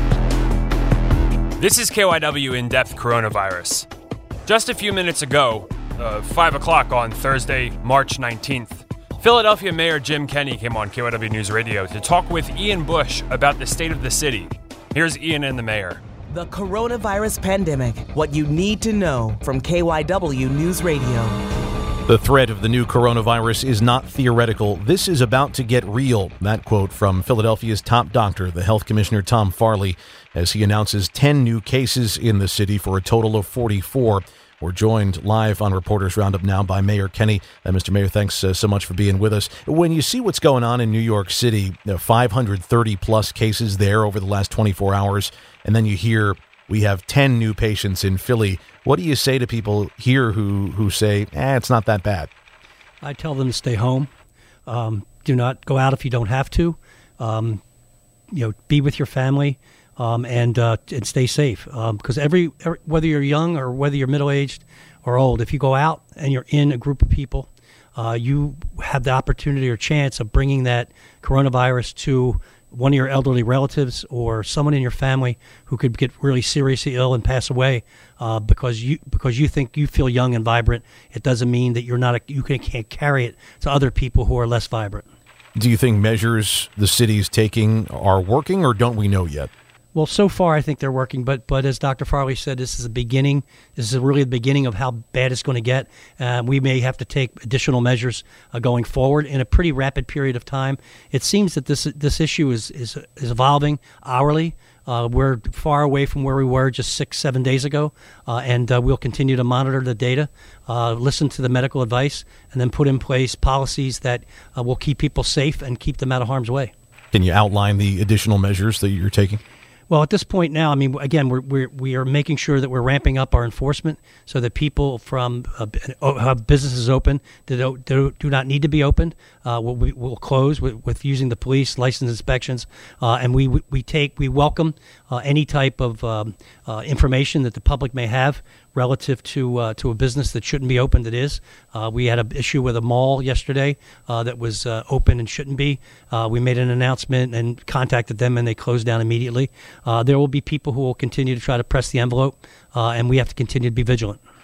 This is KYW In Depth Coronavirus. Just a few minutes ago, uh, 5 o'clock on Thursday, March 19th, Philadelphia Mayor Jim Kenney came on KYW News Radio to talk with Ian Bush about the state of the city. Here's Ian and the mayor. The coronavirus pandemic. What you need to know from KYW News Radio. The threat of the new coronavirus is not theoretical. This is about to get real. That quote from Philadelphia's top doctor, the health commissioner Tom Farley, as he announces 10 new cases in the city for a total of 44. We're joined live on Reporters Roundup now by Mayor Kenney. Uh, Mr. Mayor, thanks uh, so much for being with us. When you see what's going on in New York City, uh, 530 plus cases there over the last 24 hours, and then you hear we have 10 new patients in Philly. What do you say to people here who, who say, eh, it's not that bad? I tell them to stay home. Um, do not go out if you don't have to. Um, you know, be with your family um, and uh, and stay safe. Because every, every whether you're young or whether you're middle aged or old, if you go out and you're in a group of people, uh, you have the opportunity or chance of bringing that coronavirus to one of your elderly relatives or someone in your family who could get really seriously ill and pass away uh, because you because you think you feel young and vibrant. It doesn't mean that you're not a, you can't carry it to other people who are less vibrant. Do you think measures the city's taking are working, or don't we know yet? Well, so far I think they're working, but but as Dr. Farley said, this is the beginning. This is really the beginning of how bad it's going to get. Uh, we may have to take additional measures uh, going forward in a pretty rapid period of time. It seems that this this issue is is, is evolving hourly. Uh, we're far away from where we were just six, seven days ago, uh, and uh, we'll continue to monitor the data, uh, listen to the medical advice, and then put in place policies that uh, will keep people safe and keep them out of harm's way. Can you outline the additional measures that you're taking? Well, at this point now, I mean, again, we're, we're we are making sure that we're ramping up our enforcement so that people from uh, have businesses open that do, do, do, not need to be opened. Uh, will will close with, with using the police license inspections, uh, and we we take we welcome uh, any type of um, uh, information that the public may have relative to uh, to a business that shouldn't be open that is. Uh, we had an issue with a mall yesterday uh, that was uh, open and shouldn't be. Uh, we made an announcement and contacted them, and they closed down immediately. Uh, there will be people who will continue to try to press the envelope, and we have to continue to be vigilant.